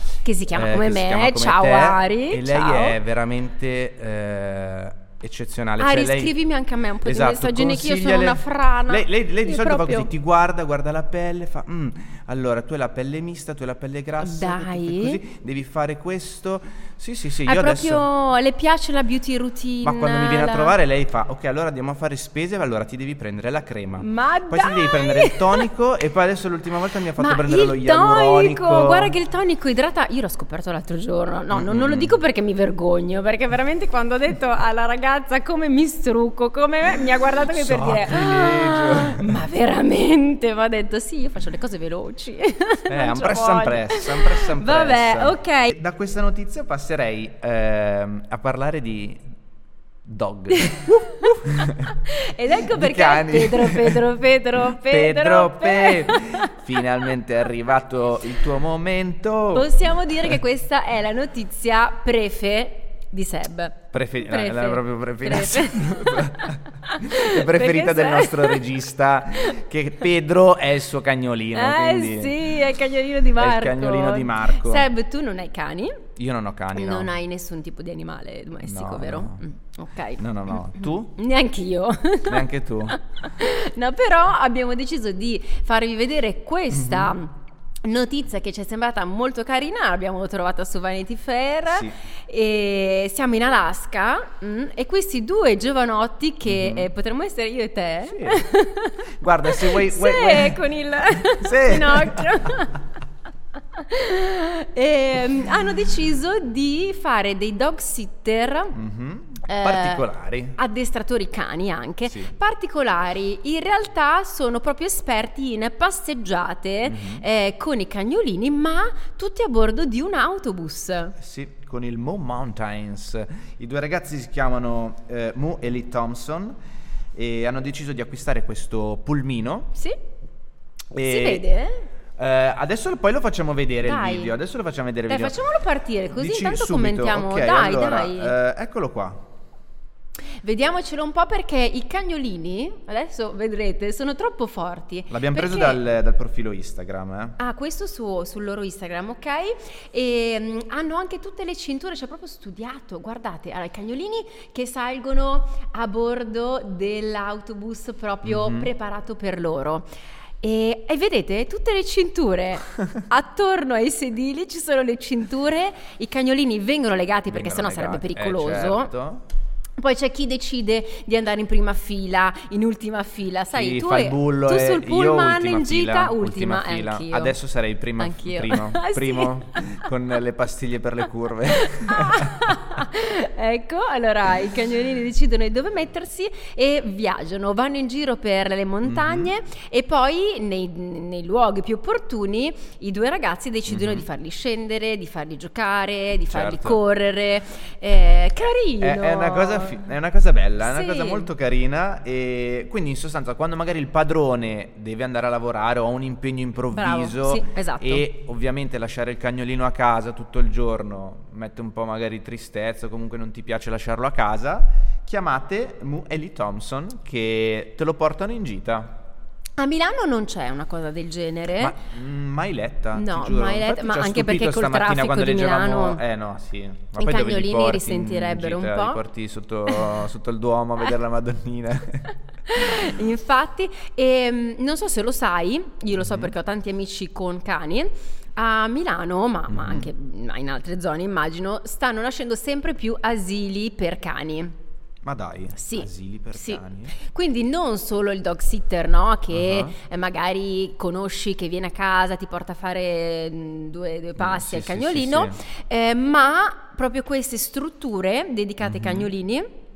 Che si chiama eh, come che si me. chiama come Ciao te, Ari. E lei ciao. è veramente eh, eccezionale. Ari, cioè, lei- scrivimi anche a me un po' di esatto, messaggini che io sono consigliale- una frana. Lei, lei- lei di Io solito proprio- fa così, ti guarda, guarda la pelle, fa... "Mm, allora, tu hai la pelle mista, tu hai la pelle grassa, tu fai Dai. così, devi fare questo. Sì, sì, sì, È io proprio adesso... le piace la beauty routine. Ma quando mi viene la- a trovare lei fa Ok allora andiamo a fare spese ma Allora ti devi prendere la crema Ma Poi dai! ti devi prendere il tonico E poi adesso l'ultima volta mi ha fatto Ma prendere lo il ialuronico tonico, guarda che il tonico idrata. Io l'ho scoperto l'altro giorno. No, non, non lo Mm. dico perché mi vergogno, perché veramente quando ho detto alla ragazza come mi strucco, come mi ha guardato che per dire Sacrilegio. "Ah, ma veramente, ma ha detto sì, io faccio le cose veloci. Eh, Non un c'ho press, voglia. un press, un press, un Vabbè, press. ok. Da questa notizia passerei ehm, a parlare di dog. Ed ecco Di perché cani. Pedro, Pedro, Pedro, Pedro, Pedro, Pe- Pedro. Finalmente è arrivato il tuo momento. Possiamo dire che questa è la notizia prefe di Seb. Prefe- la- Prefe- la proprio preferita. Prefe. La Perché preferita del se- nostro regista, che Pedro è il suo cagnolino. Eh quindi- sì, è il cagnolino di È il Marco. cagnolino di Marco. Seb, tu non hai cani, Io non ho cani, no. non hai nessun tipo di animale domestico, No, vero? no. Mm, ok. No, no, no. Tu? Neanche io. Neanche tu. no, però abbiamo deciso di farvi vedere questa Mhm. notizia che ci è sembrata molto carina, l'abbiamo trovata su Vanity Fair Sì. e siamo in Alaska mm, e questi due giovanotti che Mhm. eh, potremmo essere io e te. Sì. Guarda, se vuoi- Sì, vuoi- vuoi- con il Sì. ginocchio. Ehm, hanno deciso di fare dei dog sitter Mhm. eh, Particolari. addestratori cani anche Sì. particolari in realtà sono proprio esperti in passeggiate Mhm. eh, con i cagnolini ma tutti a bordo di un autobus Eh, Sì, con il Moo Mountains. I due ragazzi si chiamano eh, Moo e Lee Thompson e hanno deciso di acquistare questo pulmino. sì si e- vede Eh, adesso poi lo facciamo vedere Dai. il video. Adesso lo facciamo vedere il dai video. facciamolo partire così Dici intanto subito, commentiamo ok, dai allora, dai eh, eccolo qua. vediamocelo un po' perché i cagnolini adesso vedrete sono troppo forti L'abbiamo preso Perché- dal, dal profilo Instagram. eh. Ah, questo su- sul loro Instagram, ok? E mm, hanno anche tutte le cinture, c'è proprio studiato. Guardate, allora, i cagnolini che salgono a bordo dell'autobus proprio Mhm. preparato per loro. E, e vedete tutte le cinture attorno ai sedili ci sono le cinture i cagnolini vengono legati perché Vengono sennò sarebbe legati. Eh, pericoloso certo. poi c'è chi decide di andare in prima fila, in ultima fila, sai, Chi tu, fa e- il bullo tu e sul io pullman ultima in fila, gita, ultima ultima, eh, fila. anch'io. Adesso sarei prima- Anch'io. primo, Ah, sì? primo con le pastiglie per le curve. Ah, ecco, allora i cagnolini decidono dove mettersi e viaggiano, vanno in giro per Mhm. le montagne e poi nei, nei luoghi più opportuni i due ragazzi decidono Mhm. di farli scendere, di farli giocare, di farli Certo. correre. Eh, carino! È, è una cosa fi- è una cosa bella, è una Sì. cosa molto carina. E quindi, in sostanza, quando magari il padrone deve andare a lavorare o ha un impegno improvviso Bravo, sì, esatto. e ovviamente lasciare il cagnolino a casa tutto il giorno mette un po' magari tristezza, o comunque non ti piace lasciarlo a casa, chiamate Mu e Lee Thompson che te lo portano in gita. A Milano non c'è una cosa del genere. Ma mh, Mm, mai letta? ti No, giuro. mai letta, Infatti ma ci ha anche perché stupito col stamattina traffico quando di leggevamo- Milano Eh no, sì. Ma i poi dove li cagnolini porti in risentirebbero gita? un po'. Li porti sotto, sotto il Duomo a vedere la Madonnina. Infatti, ehm, non so se lo sai, io lo so Mhm. perché ho tanti amici con cani. A Milano, ma, ma Mhm. anche in altre zone immagino, stanno nascendo sempre più asili per cani. ma dai, Sì, asili per sì. cani? Quindi non solo il dog sitter, no? Che Ah. eh, magari conosci, che viene a casa, ti porta a fare mh, due, due passi Mm, sì, al sì, cagnolino, sì, eh, ma proprio queste strutture dedicate ai Mhm. cagnolini.